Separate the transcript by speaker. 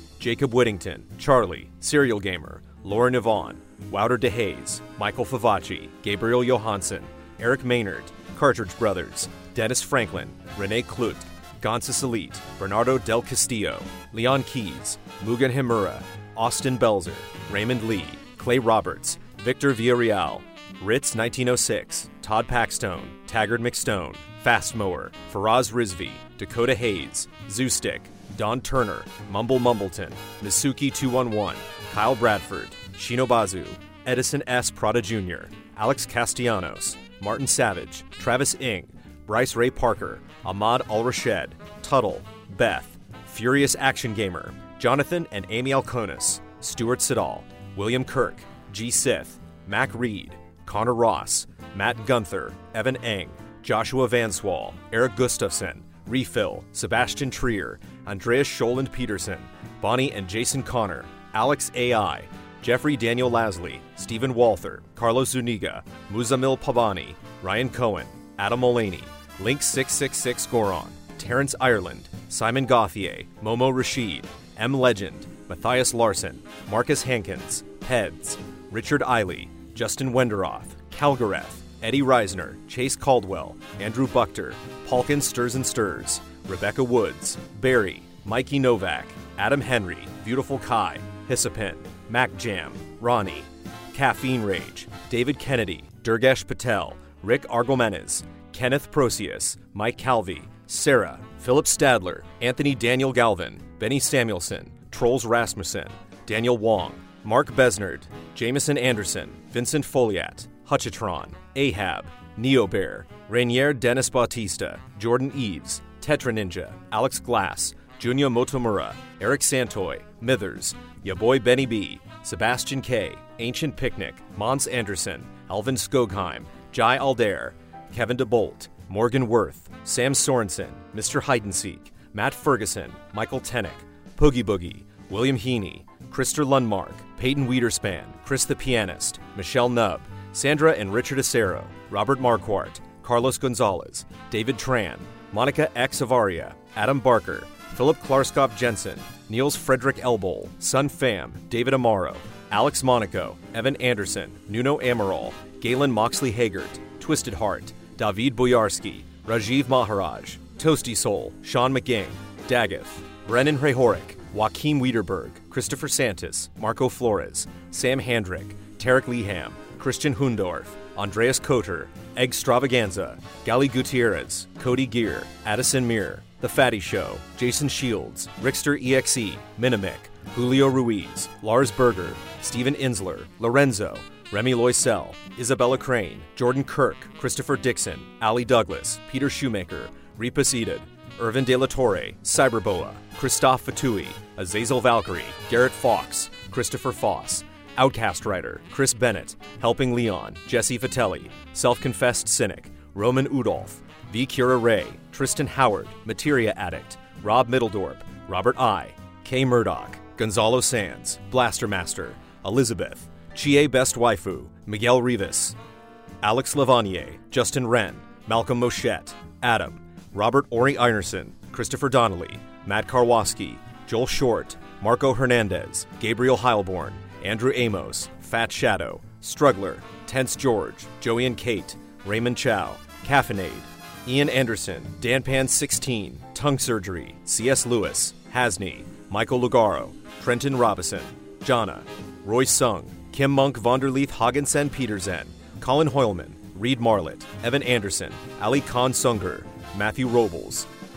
Speaker 1: Jacob Whittington, Charlie, Serial Gamer, Lauren Yvonne, Wouter DeHaze, Michael Favacci, Gabriel Johansson, Eric Maynard, Cartridge Brothers, Dennis Franklin, Renee Klut, Gonza Salit, Bernardo Del Castillo, Leon Keys, Mugen Himura, Austin Belzer, Raymond Lee, Clay Roberts, Victor Villarreal, Ritz 1906, Todd Packstone, Taggart McStone, Fastmower, Faraz Rizvi, Dakota Hayes, Zoostick, Don Turner, Mumble Mumbleton, Misuki 211, Kyle Bradford, Shinobazu, Edison S. Prada Jr., Alex Castellanos, Martin Savage, Travis Ing, Bryce Ray Parker, Ahmad Al Rashed, Tuttle, Beth, Furious Action Gamer, Jonathan and Amy Alconis, Stuart Siddall, William Kirk, G. Sith, Mac Reed, Connor Ross, Matt Gunther, Evan Eng, Joshua Vanswall, Eric Gustafson, Refill, Sebastian Trier, Andreas Scholand Peterson, Bonnie and Jason Connor, Alex AI, Jeffrey Daniel Lasley, Stephen Walther, Carlos Zuniga, Muzamil Pavani, Ryan Cohen, Adam Mullaney, Link666 Goron, Terrence Ireland, Simon Gauthier, Momo Rashid, M. Legend, Matthias Larson, Marcus Hankins, Heads, Richard Eiley, Justin Wenderoth, Calgareth, Eddie Reisner, Chase Caldwell, Andrew Buchter, Palkin Stirs and Stirs, Rebecca Woods, Barry, Mikey Novak, Adam Henry, Beautiful Kai, Hissopin, Mac Jam, Ronnie, Caffeine Rage, David Kennedy, Durgesh Patel, Rick Argomenes, Kenneth Proceus, Mike Calvi, Sarah, Philip Stadler, Anthony Daniel Galvin, Benny Samuelson, Trolls Rasmussen, Daniel Wong, Mark Besnard, Jameson Anderson, Vincent Foliat, Hutchitron, Ahab, Neobear, Rainier Dennis Bautista, Jordan Eves, Tetra Ninja, Alex Glass, Junya Motomura, Eric Santoy, Mithers, Ya Boy Benny B, Sebastian K, Ancient Picnic, Mons Anderson, Alvin Skogheim, Jai Aldair, Kevin DeBolt, Morgan Worth, Sam Sorensen, Mr. Hide and Seek, Matt Ferguson, Michael Tenick, Poogie Boogie, William Heaney, Krister Lundmark, Peyton Wiederspan, Chris the Pianist, Michelle Nubb, Sandra and Richard Acero, Robert Marquardt, Carlos Gonzalez, David Tran, Monica Axavaria, Adam Barker, Philip Klarskov Jensen, Niels Frederick Elbol, Sun Pham, David Amaro, Alex Monaco, Evan Anderson, Nuno Amaral, Galen Moxley Hagert, Twisted Heart, David Boyarsky, Rajiv Maharaj, Toasty Soul, Sean McGing, Daggeth, Brennan Hrehorik, Joaquin Wiederberg, Christopher Santis, Marco Flores, Sam Handrick, Tarek Leham, Christian Hundorf, Andreas Koter, Extravaganza, Gali Gutierrez, Cody Gear, Addison Muir, The Fatty Show, Jason Shields, Rickster EXE, Minimic, Julio Ruiz, Lars Berger, Steven Insler, Lorenzo, Remy Loisel, Isabella Crane, Jordan Kirk, Christopher Dixon, Ali Douglas, Peter Shoemaker, Reapus Edid, Irvin De La Torre, Cyberboa, Christoph Fatui, Azazel Valkyrie, Garrett Fox, Christopher Foss, Outcast Writer, Chris Bennett, Helping Leon, Jesse Vitelli, Self Confessed Cynic, Roman Udolph, V. Cura Ray, Tristan Howard, Materia Addict, Rob Middledorp, Robert I., K. Murdoch, Gonzalo Sands, Blaster Master, Elizabeth, Chie Best Waifu, Miguel Rivas, Alex Lavanier, Justin Wren, Malcolm Moschette, Adam, Robert Ori Einerson, Christopher Donnelly, Matt Karwaski, Joel Short, Marco Hernandez, Gabriel Heilborn, Andrew Amos, Fat Shadow, Struggler, Tense George, Joey and Kate, Raymond Chow, Caffeinade, Ian Anderson, DanPan16, Tongue Surgery, C.S. Lewis, Hasney, Michael Lugaro, Trenton Robison, Jana, Roy Sung, Kim Monk Vonderleaf Hagensen Petersen, Colin Hoylman, Reed Marlett, Evan Anderson, Ali Khan Sunger, Matthew Robles,